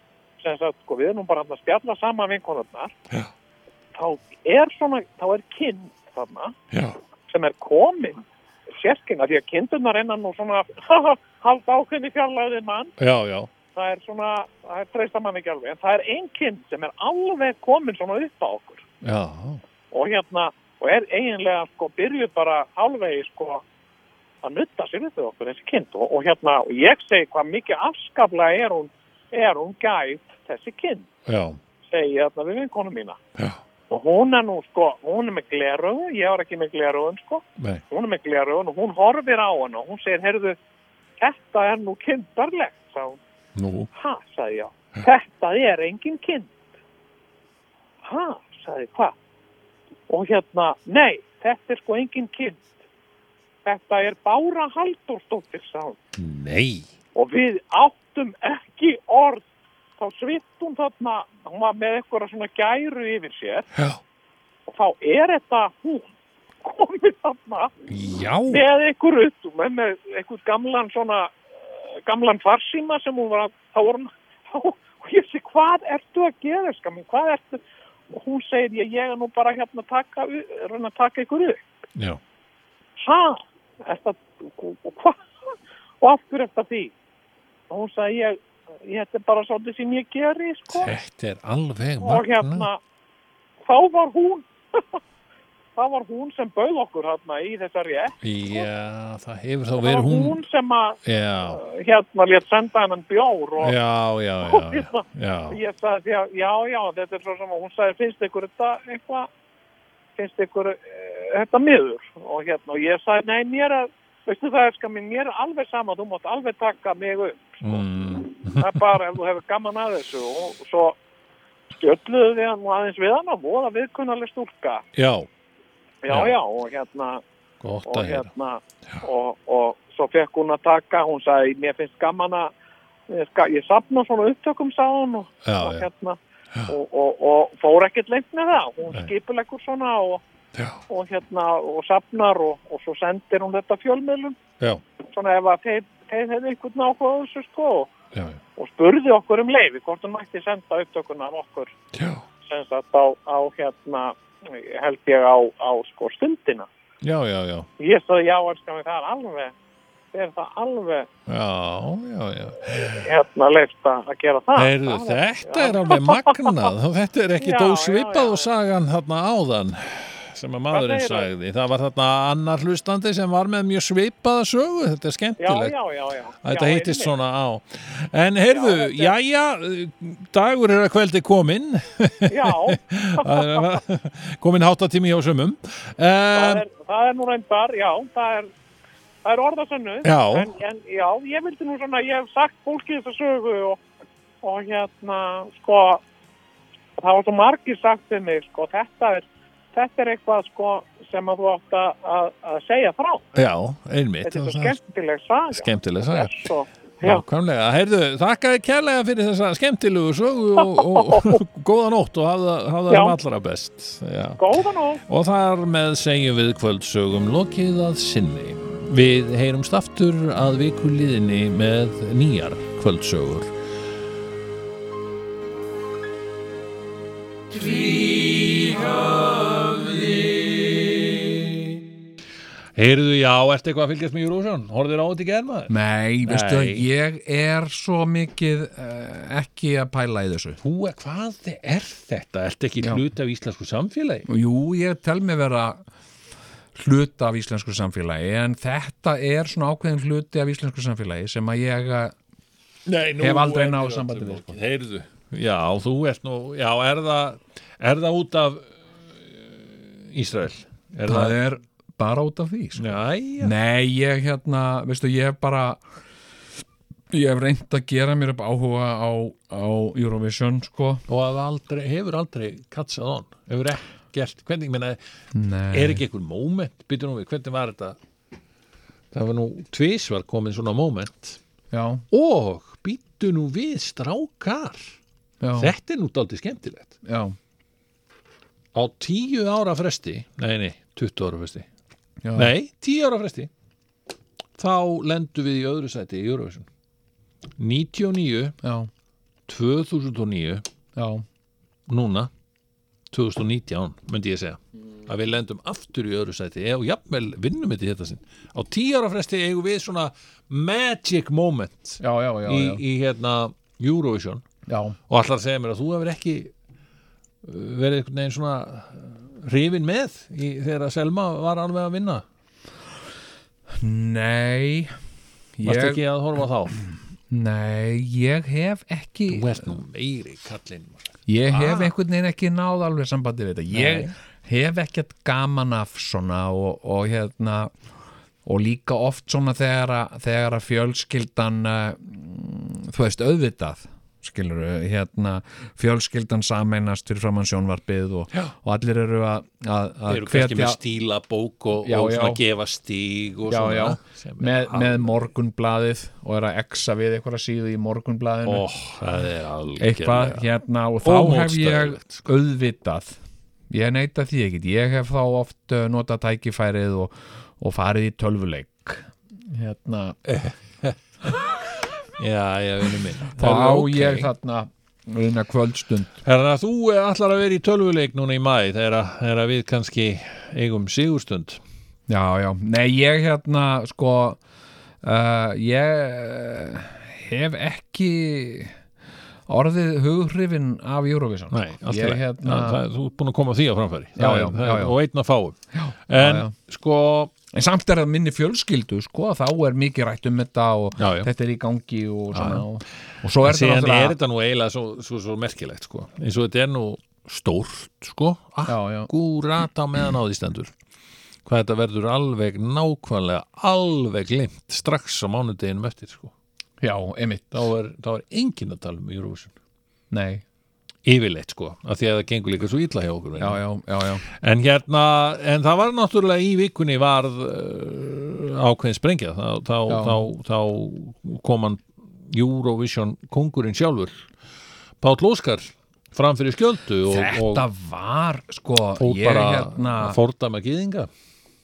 sem sagt, sko, við erum bara þarna að spjalla saman vinkonarnar Já. þá er svona, þá er kinn þarna já, sem er komin sérkina því að kindurnar innan nú svona halda ákveðni fjarlæðin mann já, já, það er svona, það er treysta mann ekki alveg en það er ein kind sem er alveg komin svona upp á okkur já, og hérna, og er eiginlega sko byrjuð bara halvegi sko að nutta sér upp við okkur þessi kind og, og hérna, og ég segi hvað mikið afskaplega er hún, er hún gæt þessi kind já, segi ég þarna við vinkonu mína Já. og hún er nú sko, hún er með gleröðu ég var ekki með gleröðun sko Nei. hún er með gleröðun og hún horfir á hann og hún segir, heyrðu, þetta er nú kindarlegt, sagði hún nú, ha, sagði ég, þetta er engin kind. Ha, sagði ég, hva? Og hérna, nei, þetta er sko engin kind. Þetta er Bára Halldórsdóttir, sagði hún. nei, Og við áttum ekki orð. Þá svitt hún þarna, hún var með eitthvað svona gæru yfir sér. já, Og þá er þetta hún komið þarna Já, með einhver upp, með, með einhver gamlan svona, eh, gamlan farsíma sem hún var að, þá voru hún, þá, og ég segi, hvað ertu að gera, skamum, hvað ertu, og hún segir, ég, ég er nú bara hérna að taka, u- reyna að taka ykkur upp. já, Ha, ertu að, og- og hvað, og af hverju ertu að því? Og hún sagði, ég, ég, þetta er bara svolítið sem ég geri, sko þetta er alveg og magna, hérna þá var hún þá var hún sem bauð okkur hérna í þessari rétt já, það hefur þá það var verið hún, hún, sem að já, hérna létt senda hennan bjór já, og já, og já, hérna, já, já, ég sagði já, já, já, þetta er svo sem að hún sagði finnst ykkur þetta eitthvað finnst ykkur eh, þetta miður og hérna, og ég sagði nei, mér er veistu það, skal mín, mér er alveg sama þú mátt alveg taka mig upp mm, það er bara ef þú hefur gaman að þessu og svo spjölluðu við hann og aðeins við hann og voða viðkunnaleg stúlka. Já, Já, Já. já, og hérna, gott og að hérna hérna, og, og svo fekk hún að taka, hún sagði, mér finnst gaman að, ég ska- ég sapna svona upptökum, sagði hún, og, og Já, já, hérna, og, og, og fór ekkert lengt með það, hún Nei. skipulegur svona og, Já. og hérna, og sapnar og, og svo sendir hún þetta fjölmiðlum, Já. svona ef að þeir, þeir hefði einhvern áhuga á þessu, sko, og já, já. og spurði okkur um leifi hvort hún mætti senda upptökuna af okkur Já. sem sagt á, á hérna held ég á, á sko stundina Já, já, já, ég stöði já elskan mig það er alveg það er það alveg já, já, já. hérna leift að að gera það Heyrðu, Það er- þetta er alveg magnað þetta er Já, ekkit já, ósvipað já, og já. sagan þarna áðan sem að maðurinn segirðu? sagði það var þarna annar hlustandi sem var með mjög svipaða sögu, þetta er já, skemmtilegt já, já, já Þetta Já, heitist einmitt. svona á. En heyrðu, Já, jæja, dagur er að kveldi komin, já, komin háttatími hjá sumum. það Um, er, það er nú reyndar já, það er það er orðasönnu Já. en, en já, ég vildi nú svona ég hef sagt fólki þessa sögu og, og hérna sko það var svo margir sagt við mig sko, þetta er þetta er eitthvað sko sem að þú átt að, að, að segja frá Eh, já, einmitt. þetta er og svo það skemmtileg saga Skemmtileg saga. Þess og- já, Nákvæmlega. Heyrðu, þakkaði kærlega fyrir þessa skemmtilegu sögu og, og, og góða nótt og hafða, hafða Já. um allra best. Já. góðan og Og þar með segjum við kvöldsögum lokið að sinni. Við heyrumst aftur að viku liðinni með nýjar kvöldsögur. Heyrðu, já, ertu eitthvað að fylgjast með Júrússon? Horður á þetta í germaður? Nei, veistu að Nei. ég er svo mikið uh, ekki að pæla í þessu Þú, hvað er þetta? Ertu ekki Já. hluti af íslensku samfélagi? Jú, ég tel mig vera hluta af íslensku samfélagi en þetta er svona ákveðin hluti af íslensku samfélagi sem að ég eh, Nei, nú Hef aldrei er náð þetta sambandi við, lokið. Heyrðu, já, þú ert nú, já, er það, er það út af uh, Ísrael? Er það er bara út af því sko. Næja, Nei, ég hérna, veistu, ég hef bara ég hef reynd að gera mér upp áhuga á, á Eurovision, sko og að aldrei, hefur aldrei katsað on, hefur ekkert, hvernig, menna, Nei. er ekki einhver moment, býtur nú við, hvernig var þetta? Það var nú tvisvar komin svona moment Já, og býtu nú við strákar, já, þetta er nú daldið skemmtilegt. já, Á tíu ára fresti, nei, nei, 20 ára fresti, já nei, tíu ára fresti, þá lendu við í öðru sæti í Eurovision. 99, Já, 2009 já, núna 2019, myndi ég segja að við lendum aftur í öðru sæti og jafnvel vinnum þetta í þetta sinn á tíu ára fresti eigum við svona magic moment já, já, já, í, já, í hérna Eurovision já. og allar að segja mér að þú hefur ekki uh, verið einhvern veginn svona uh, hrifin með í, þegar að Selma var alveg að vinna Nei varst ég, ekki að horfa á þá Nei, ég hef ekki þú ert nú meiri kallinn maður. Ég Ah. hef einhvern veginn ekki náð alveg sambandi við þetta Ég hef ekkert gaman af svona og, og hérna og líka oft svona þegar að, þegar að fjölskyldan eh, mm, þú veist auðvitað skilur hérna fjölskyldan sameinast fyrir framann sjónvarpið og, og allir eru að, að, þeir að eru kannski með stíla bók og, Já, og já. svona gefa stíg og já, svona já, sem er með, með alveg- morgunblaðið og er að exa við einhverja síðu í morgunblaðinu Ó, það er algjörlega eitthvað hérna og þá hef ég Ómótstæðilegt, sko. auðvitað ég neita því ekkit, ég hef þá oft eh, notað tækifærið og, og farið í tölvuleik hérna, Já, já, vinnum minn þá á Herðu, ég ókei. þarna eina kvöldstund Herra, þú eh, ætlar að vera í tölvuleik núna í mæ þegar að- þegar að við kannski eigum sigurstund já, já, nei ég hérna sko uh, ég eh, hef ekki orðið hughrifin af Eurovision Nei, allt í ég lagi. hérna Já, það- Þú ert búin að koma því á framfæri Já, Það er- já, það er- já, já. Og einn að fáum En já. sko, En samt er það minni fjölskyldu, sko, þá er mikið rætt um þetta og Já, já. þetta er í gangi og svona. Og, og svo er þetta síðan er náttúrulega... þetta nú eiginlega svo, svo, svo merkilegt sko eins og þetta er nú stórt sko Já, já. akkurat á meðan á því stendur hvað þetta verður alveg nákvæmlega alveg glimt strax á mánudeginum eftir sko Já, einmitt. þá er, þá er engin að tala um Eurovision Nei, yfirleitt sko, af því að það gengur líka svo illa hjá okkur já, já, já, já. En hérna, en það var náttúrulega í vikunni varð uh, ákveðin sprengja þá, þá, þá, þá kom hann Eurovision kongurinn sjálfur Páll Óskar fram fyrir skjöldu og, Þetta var, sko, og fór ég bara hérna að fordama gýðinga